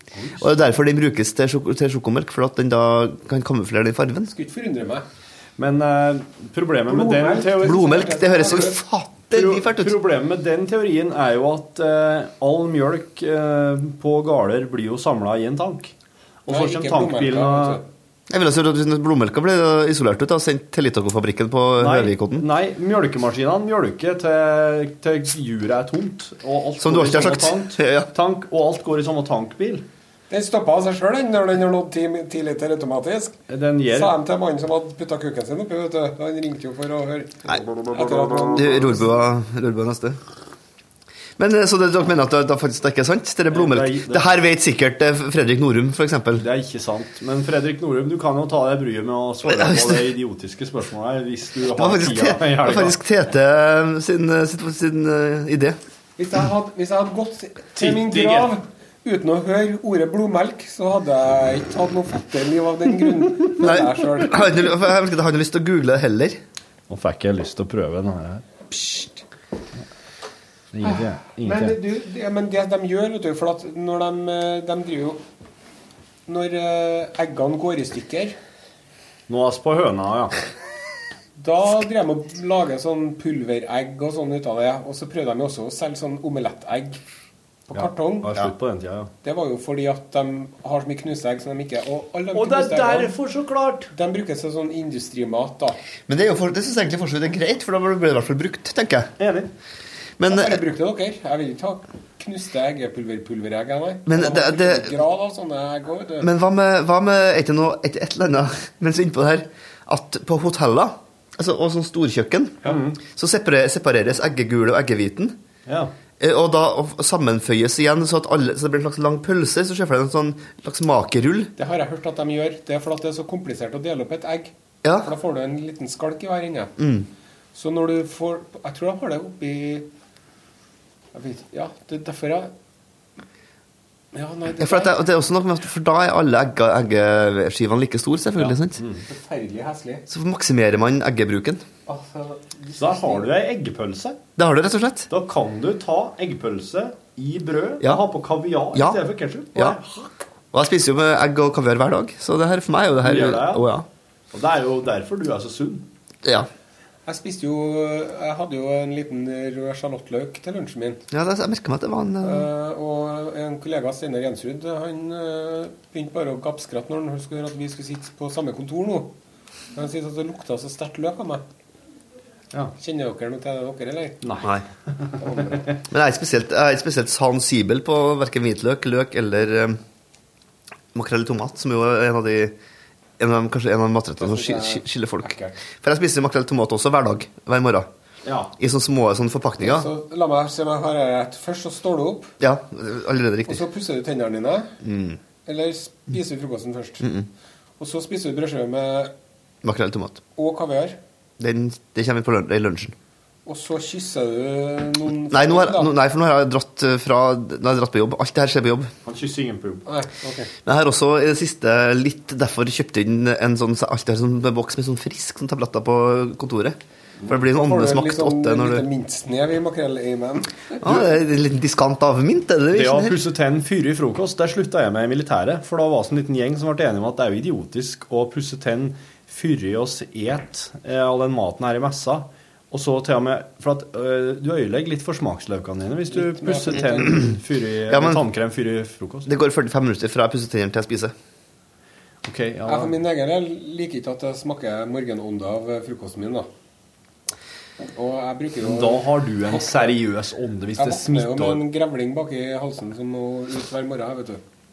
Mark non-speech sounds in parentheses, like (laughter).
Og det er derfor den brukes til, sjok til sjokomelk, for at den da kan kamuflere den fargen. Skulle ikke forundre meg. Men eh, problemet med den teori- Blodmelk, det høres så ufattelig fælt ut. Pro problemet med den teorien er jo at eh, all mjølk eh, på gårder blir jo samla i en tank. Og Nei, så ikke kommer tankbilen blodmelka, og altså. Jeg ville altså at blodmelka ble isolert ut og sendt til Litaco-fabrikken på Nei, Høvikodden. nei mjølkemaskinene mjølker til, til juret er tomt. Og alt Som går du i alltid har samme sagt. Tank, (laughs) Ja. tank, og alt går i samme tankbil. Den stoppa av seg sjøl når den har nådd ti, ti liter automatisk. Den gjør Sa de til mannen som hadde putta kuken sin oppi, vet du. Han ringte jo for å høre. Nei. Etter at han Du, Rorbua, Rorbua neste. Men eh, så det, dere mener at det, det faktisk ikke er sant? Det er blodmelk. Nei, det- Det her vet sikkert eh, Fredrik Norum, for eksempel. Det er ikke sant. Men Fredrik Norum, du kan jo ta deg bryet med å svare Nei, på det- det idiotiske spørsmålet her hvis du Det var har faktisk, tida i det var helga. faktisk Tete eh, sin, eh, sitt- sin eh, idé. Hvis jeg hadde, hvis jeg hadde gått til min Tittige. grav uten å høre ordet blodmelk, så hadde jeg ikke hatt noe fattig liv av den grunnen. Nei, Jeg jeg har selv. ikke noe- jeg har ikke noe lyst til å google det heller. Nå fikk jeg lyst til å prøve denne her. Ah, Ingenting. Men, ingenting. du, det- men det de gjør, vet du, for at når de, eh, de driver jo Når eh, eggene går i stykker, Nå er vi på høna, ja. da drev de og lager sånn pulveregg og sånn ut av det. Og så prøvde de jo også å selge sånn omelettegg på kartong. Ja, slutt på den tida, ja. Det var jo fordi at de har så mye knuseegg som de ikke Og, alle de knuseeggene, så klart de brukes til sånn industrimat, da. Men det, er jo for- det syns jeg egentlig for så vidt er greit, for da ble det i hvert fall brukt, tenker jeg. Enig. Men, eh, Bare bruk det dere. Jeg vil ikke ha knuste eggepulverpulveregg. Nei. Men Jeg må det- det- bruke grad av sånne egg også, vet du. men hva med, hva med et, noe, et, et eller annet (laughs) mens vi er inne på det her, at på hoteller altså, og sånn storkjøkken så separe- separeres eggegule og eggehviten. mm. Ja. eh, Og da og sammenføyes igjen, så, at alle, så det blir en slags lang pølse. Så ser jeg for deg en sånn slags makerull. Det har jeg hørt at de gjør. Det er fordi det er så komplisert å dele opp et egg. Ja. Mm. For da får du en liten skalk i hver ende. Så når du får Jeg tror jeg har det oppi Jeg vet Ja, det er derfor jeg Ja, nei, Ja, det for, at det, er og det er også noe med at, for da er alle egge, eggeskivene like store, selvfølgelig. sant? Mm. forferdelig heslig. Så maksimerer man eggebruken. Altså, Så da har du ei eggepølse. Det har du rett og slett. Da kan du ta eggepølse i brød Ja. og ha på kaviar Ja. i stedet for ketsjup. Ja. Og jeg spiser jo med egg og kaviar hver dag, så det her for meg er jo det her Du gjør det, ja? Å, ja. Og det er jo derfor du er så sunn. ja. jeg spiste jo Jeg hadde jo en liten rød sjalottløk til lunsjen min. Ja, det, jeg merker meg at det var en eh, Eh, og en kollega, Steinar Jensrud, han eh, begynte bare å gapskratte når han skulle høre at vi skulle sitte på samme kontor nå. Han syntes at det lukta så sterkt løk av meg. Ja. Kjenner dere noe til det, dere, eller? Nei. Men jeg er ikke spesielt, jeg er ikke spesielt sensibel på verken hvitløk, løk eller eh, makrell i tomat, som jo er en av de en av, de- kanskje en av de matrettene som Det synes skil- jeg er skil- skiller folk. ekkelt. For jeg spiser makrell i tomat også hver dag, hver morgen. Ja. I sånne små sånne forpakninger. Så la meg se om jeg har det rett. Først så står du opp, Ja, allerede og riktig. så pusser du tennene dine. Mm. Eller spiser du frokosten først. Og så spiser du brødskive med Makrell i tomat. og kaviar. Den, det kommer på lun i lunsjen. Og så kysser du noen Nei, nå har, da. nå, nei, for nå har jeg dratt eh, fra Nå har jeg dratt på jobb. Alt det her skjer på jobb. Han kysser ingen på jobb. Nei, ok. Men jeg har også i det siste litt derfor kjøpt inn en sånn så alt det her sånn med boks med sånn frisk sånn tabletter på kontoret. For det blir en Får du åndesmakt liksom åtte når lite du mintsnev i makrellimen. ah, det er En liten diskant av mint, er det Det det? å ikke det her? pusse tenn fyre i frokost, der slutta jeg med i militæret. For da var det en liten gjeng som ble enige om at det er jo idiotisk å pusse tenn fyre i oss et eh, all den maten her i messa. Og så til og med For at øh, du ødelegger litt for smaksløkene dine hvis du mer pusser for- tenn fyre i Ja, eller men- tannkrem fyre i frokost. Det går 45 minutter fra jeg pusser tennene til jeg spiser. Ok, ja. Jeg for min egen del liker ikke at jeg smaker morgenånda av eh, frokosten min, da. Og jeg bruker jo Da har du en seriøs ånde hvis Jeg det våkner jo smitter. med en grevling bak i halsen som må ut hver morgen, vet du.